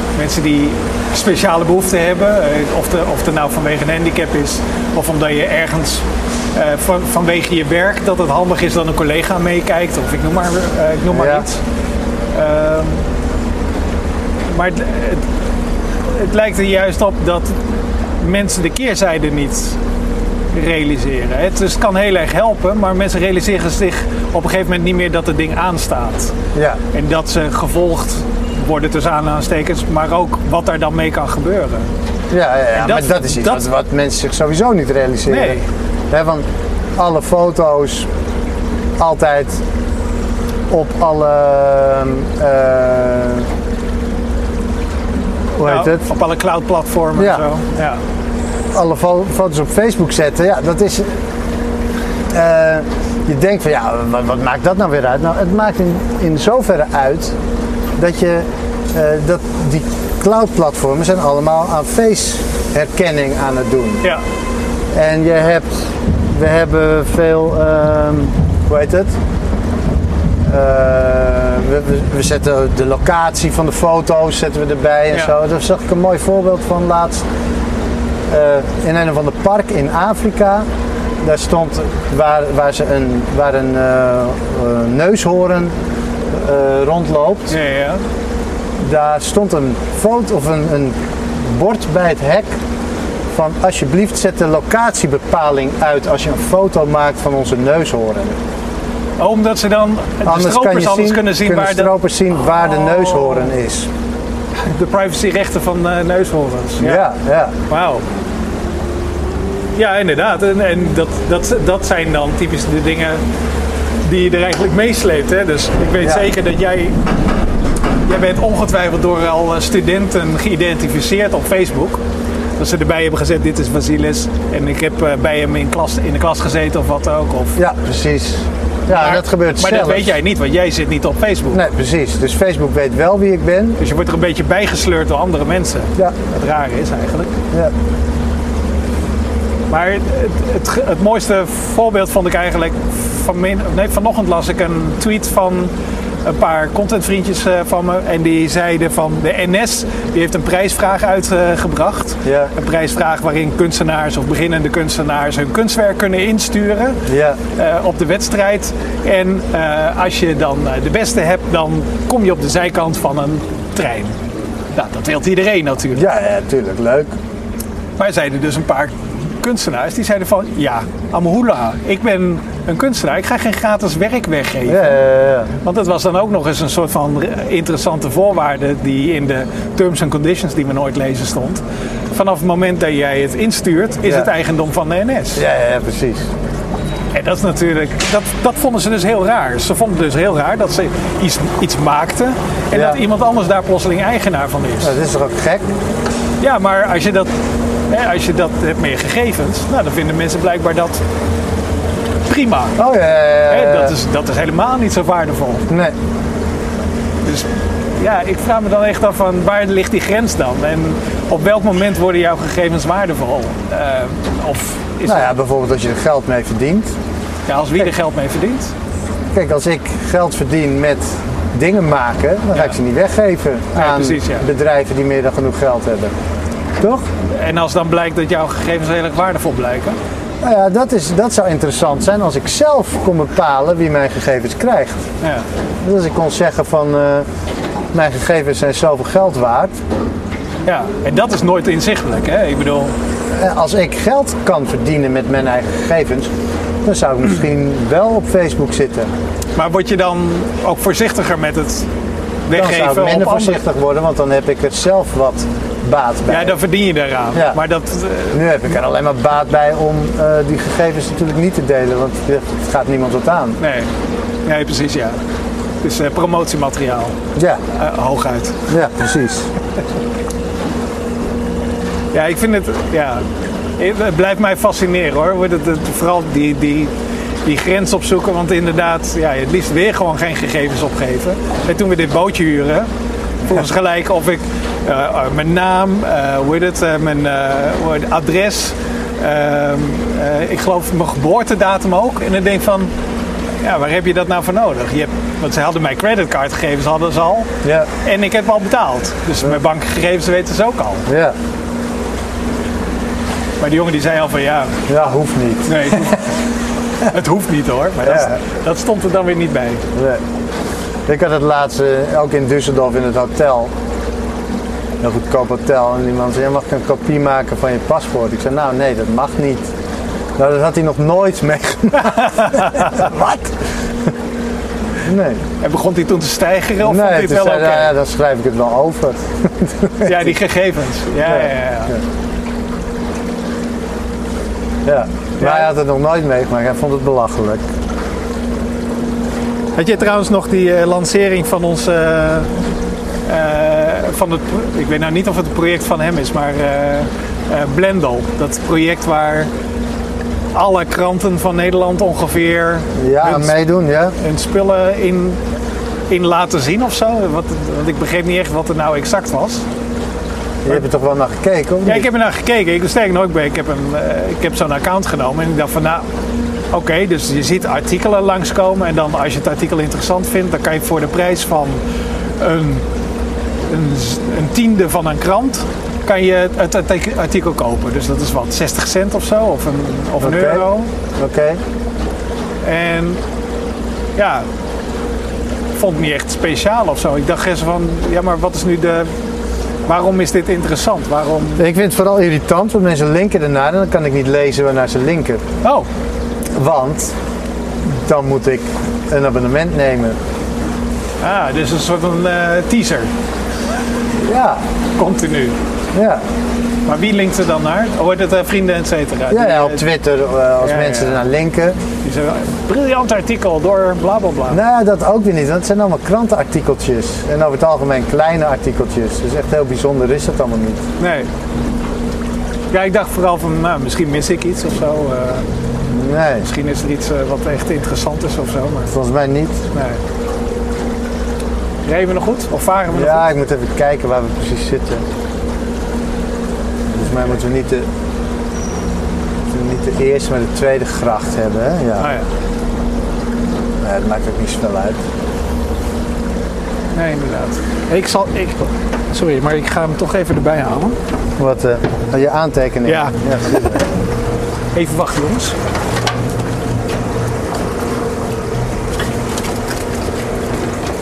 mensen die speciale behoeften hebben. eh, Of de, of er nou vanwege een handicap is, of omdat je ergens eh, van, vanwege je werk dat het handig is dat een collega meekijkt. Of ik noem maar, eh, ik noem maar Ja. iets. Ehm, maar het, het, het lijkt er juist op dat mensen de keerzijde niet realiseren. Het, dus het kan heel erg helpen, maar mensen realiseren zich op een gegeven moment niet meer dat het ding aanstaat. ja. En dat ze gevolgd worden tussen aanhalingstekens, maar ook wat daar dan mee kan gebeuren. Ja, ja, ja, En maar dat- dat is iets dat- wat, wat mensen zich sowieso niet realiseren. Nee. Hè, want alle foto's altijd op alle. ehm, eh, hoe heet Nou, het? Op alle cloudplatformen Ja. en zo. Ja. alle fo- foto's op Facebook zetten, ja, dat is. eh, je denkt van ja, wat, wat maakt dat nou weer uit? Nou, het maakt in, in zoverre uit dat je. eh, dat die cloud-platformen zijn allemaal aan face-herkenning aan het doen. ja. En je hebt. We hebben veel. ehm, hoe heet het? Eh, we, we- we zetten de locatie van de foto's zetten we erbij en Ja. zo. Daar zag ik een mooi voorbeeld van laatst. eh, in een of ander park in Afrika. Daar stond waar, waar, ze een, waar een eh, eh, neushoorn eh, rondloopt Ja, ja. daar stond een foto of een, een bord bij het hek van alsjeblieft zet de locatiebepaling uit als je een foto maakt van onze neushoorn. Oh, Omdat ze dan de stropers anders kunnen zien waar de, Oh. stropers zien waar de neushoorn is. de privacyrechten van eh neushoorns. Ja, ja. Wauw. Ja, inderdaad. En, en dat, dat, dat zijn dan typisch de dingen die je er eigenlijk meesleept. Hè? Dus ik weet Ja. zeker dat jij... Jij bent ongetwijfeld door al eh, studenten geïdentificeerd op Facebook. Dat ze erbij hebben gezet, dit is Vasilis. En ik heb eh, bij hem in, klas, in de klas gezeten of wat ook. Of, Ja, precies. Ja, Maar- dat gebeurt Maar zelf. dat weet jij niet, want jij zit niet op Facebook. Nee, precies. Dus Facebook weet wel wie ik ben. Dus je wordt er een beetje bijgesleurd door andere mensen. Ja, Wat raar is eigenlijk. ja. Maar het, het, het, het mooiste voorbeeld vond ik eigenlijk. Vanmin, nee, vanochtend las ik een tweet van een paar contentvriendjes eh, van me. En die zeiden van de NS die heeft een prijsvraag uitgebracht. Ja. Een prijsvraag waarin kunstenaars of beginnende kunstenaars hun kunstwerk kunnen insturen ja. eh, op de wedstrijd. En eh, als je dan eh, de beste hebt, dan kom je op de zijkant van een trein. Nou, dat wilt iedereen natuurlijk. Ja, ja, tuurlijk. Leuk. Maar zeiden dus een paar kunstenaars, die zeiden van... Ja, Amahula, ik ben een kunstenaar, ik ga geen gratis werk weggeven. Ja, ja, ja, ja. Want dat was dan ook nog eens een soort van interessante voorwaarde... die in de terms and conditions die we nooit lezen stond. Vanaf het moment dat jij het instuurt, is Ja. het eigendom van de NS. Ja, ja, ja, precies. En Nee, dat is natuurlijk. Dat, dat vonden ze dus heel raar. Ze vonden het dus heel raar dat ze iets, iets maakten en Ja. dat iemand anders daar plotseling eigenaar van is. Dat Nou, is toch ook gek? Ja, maar als je dat, hè, als je dat hebt meer gegevens, nou, dan vinden mensen blijkbaar dat prima. Oh ja, ja, ja, Hè, ja. dat, is, dat is helemaal niet zo waardevol. Nee. Dus ja, ik vraag me dan echt af van waar ligt die grens dan? En op welk moment worden jouw gegevens waardevol? Eh, of is Nou ja, bijvoorbeeld als je er geld mee verdient. het, ja, als wie er geld mee verdient? Kijk, als ik geld verdien met dingen maken, dan ga Ja. ik ze niet weggeven Ja, aan precies, ja. bedrijven die meer dan genoeg geld hebben. Toch? En als dan blijkt dat jouw gegevens heel erg waardevol blijken? Nou ja, dat, is, dat zou interessant zijn als ik zelf kon bepalen wie mijn gegevens krijgt. Ja. Dus als ik kon zeggen van eh, mijn gegevens zijn zoveel geld waard. ja. En dat is nooit inzichtelijk, hè? Ik bedoel, Eh, Als ik geld kan verdienen met mijn eigen gegevens, dan zou ik misschien wel op Facebook zitten. maar word je dan ook voorzichtiger met het Dan zou weggeven ik op minder anderen? voorzichtig worden, want dan heb ik er zelf wat baat bij. Ja, dan verdien je daaraan. Ja. Maar dat, eh, Nu heb ik er alleen maar baat bij om eh, die gegevens natuurlijk niet te delen, want het gaat niemand wat aan. nee. Nee, precies, ja. Dus eh, promotiemateriaal, Ja, Eh, hooguit. ja precies. Ja, ik vind het. Ja, het blijft mij fascineren hoor. Wordt het, het- vooral die, die, die grens opzoeken. Want inderdaad, ja, het liefst weer gewoon geen gegevens opgeven. En toen we dit bootje huren, vroeg ons gelijk of ik eh, eh, mijn naam, eh, hoe heet het, eh, mijn eh, hoe heet het, adres. ehm, eh, ik geloof mijn geboortedatum ook. En ik denk van. Ja, waar heb je dat nou voor nodig? Je hebt, want ze hadden mijn creditcardgegevens hadden ze al. Ja, En ik heb al betaald. Dus mijn bankgegevens weten ze ook al. ja, Maar die jongen die zei al van ja, ja hoeft niet. nee, het hoeft, het hoeft niet hoor. Maar Ja. dat, dat stond er dan weer niet bij. Nee. Ik had het laatste ook in Düsseldorf in het hotel. Een goedkoop hotel. En iemand zei, "Ja, mag ik een kopie maken van je paspoort? Ik zei, nou nee, dat mag niet. Nou, dat had hij nog nooit meegemaakt. Wat? Nee. En begon hij toen te stijgen of vond hij nee, het toen wel oké? zei, hij, ja, dan schrijf ik het wel over. Ja, die gegevens. Ja, ja, ja. ja. Ja. Maar Ja. hij had het nog nooit meegemaakt. Hij vond het belachelijk. Had jij trouwens nog die eh, lancering van ons... eh, eh, van het, pro- ik weet nou niet of het een project van hem is, maar eh, eh, Blendel. Dat project waar alle kranten van Nederland ongeveer Ja, hun, meedoen, ja. hun spullen in, in laten zien of zo. Wat, want ik begreep niet echt wat er nou exact was. Je hebt er toch wel naar gekeken, of Ja, niet? ik heb er naar gekeken. Ik sterk nog, ik, ben- ik heb, een, eh, ik heb zo'n account genomen en ik dacht van nou, oké, dus je ziet artikelen langskomen en dan als je het artikel interessant vindt, dan kan je voor de prijs van een, een, z- een tiende van een krant, kan je het artik- artikel kopen. Dus dat is wat, 60 cent of zo, of een, of een Oké. euro. Oké. En ja, ik vond het niet echt speciaal of zo. Ik dacht gisteren van, ja maar wat is nu de, waarom is dit interessant? Waarom, Ik vind het vooral irritant, want mensen linken ernaar en dan kan ik niet lezen waarnaar ze linken. oh, Want dan moet ik een abonnement nemen. Ah, dus een soort van eh, teaser, Ja, continu. ja. Maar wie linkt er dan naar? Wordt het eh, vrienden, et cetera? ja, Die, ja op eh, Twitter, eh, als ja, mensen ja. ernaar linken. die zeggen, briljant artikel door bla bla bla. Nou, dat ook weer niet, want het zijn allemaal krantenartikeltjes. En over het algemeen kleine artikeltjes. Dus echt heel bijzonder is dat allemaal niet. Nee. Ja, ik dacht vooral van, nou, misschien mis ik iets of zo. Eh, Nee, misschien is er iets eh, wat echt interessant is of zo, maar volgens mij niet. nee. Rijden we nog goed? Of varen we nog Ja, ik moet even kijken waar we precies zitten. Volgens mij moeten we niet de, moeten we niet de eerste, maar de tweede gracht hebben. Hè? Ja. goed? Ah, ja. Nee, dat maakt ook niet zoveel uit. Nee, inderdaad. Ik zal, ik, sorry, maar ik ga hem toch even erbij halen. Wat eh, je aantekeningen. Ja. natuurlijk. Even wachten, jongens.